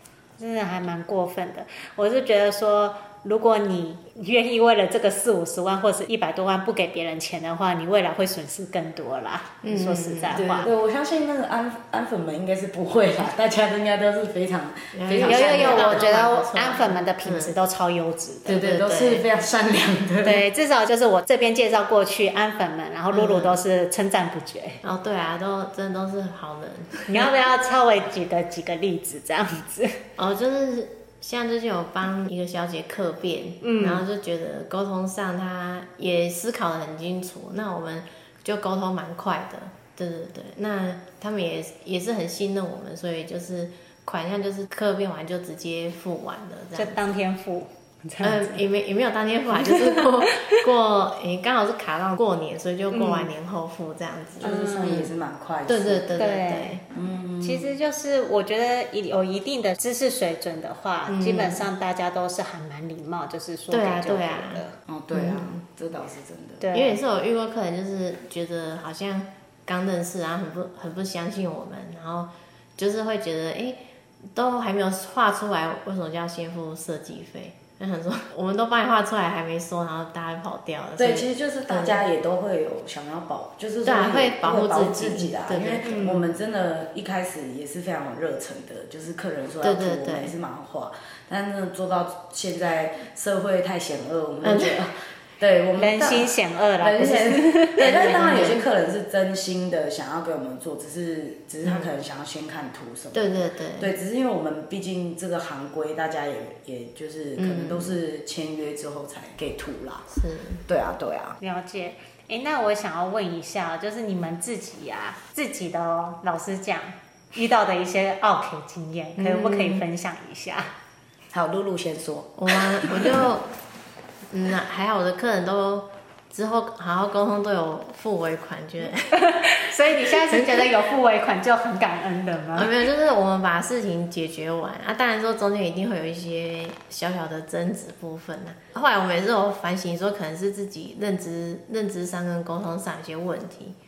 真的还蛮过分的。我是觉得说，如果你愿意为了这个四五十万或是一百多万不给别人钱的话，你未来会损失更多啦。嗯说实在对话，对，我相信那个安安粉们应该是不会啦，大家应该都是非常非有常有善有，良的我觉得不错安粉们的品质都超优质的。对对都是非常善良的。对，至少就是我这边介绍过去安粉们，然后露露都是称赞不 绝。哦，对啊，都真的都是好人。你要不要稍微举个几个例子这样子？哦，就是像最近有帮一个小姐客变，然后就觉得沟通上她也思考的很清楚，那我们就沟通蛮快的，对对对，那他们也也是很信任我们，所以就是款项就是客变完就直接付完了这就样。当天付。嗯，也没也没有当天付完，就是过过，诶、刚好是卡到过年，所以就过完年后付这样子。就是算也是蛮快的。对对对对对对，其实就是我觉得一有一定的知识水准的话，基本上大家都是还蛮礼貌，就是说嗯对啊给就给对啊的。哦对啊，这倒是真的。对，因为也是有遇过客人，就是觉得好像刚认识，然啊后很不很不相信我们，然后就是会觉得，哎、都还没有画出来，为什么就要先付设计费？那想说， 我们都帮你画出来，还没收，然后大家跑掉了。对，啊所其以实就是大家也都会有想要保，就是说对啊有会保护会保护自己己啊，对对因为我们真的一开始也是非常有热忱的，就是客人说要对涂，对我对们也是蛮画，但是做到现在社会太险恶，我们嗯就 觉得，对我们人到心险恶啦，不人是？险， 对，但是当然有些客人是真心的想要给我们做，只是只是他可能想要先看图什么的，对对对对，只是因为我们毕竟这个行规，大家也也就是可能都是签约之后才给图啦，是。对啊对啊，了解。哎，那我想要问一下，就是你们自己呀、自己的哦，老实讲，遇到的一些 OK 经验，可不可嗯以分享一下？ 好，露露先说。我啊，我就，嗯，还好我的客人都之后好好沟通，都有付尾款，觉得所以你现在是觉得有付尾款就很感恩的啊，吗？没有，就是我们把事情解决完啊，当然说中间一定会有一些小小的争执部分呐、后来我们也是有反省，说可能是自己认知、认知上跟沟通上有些问题。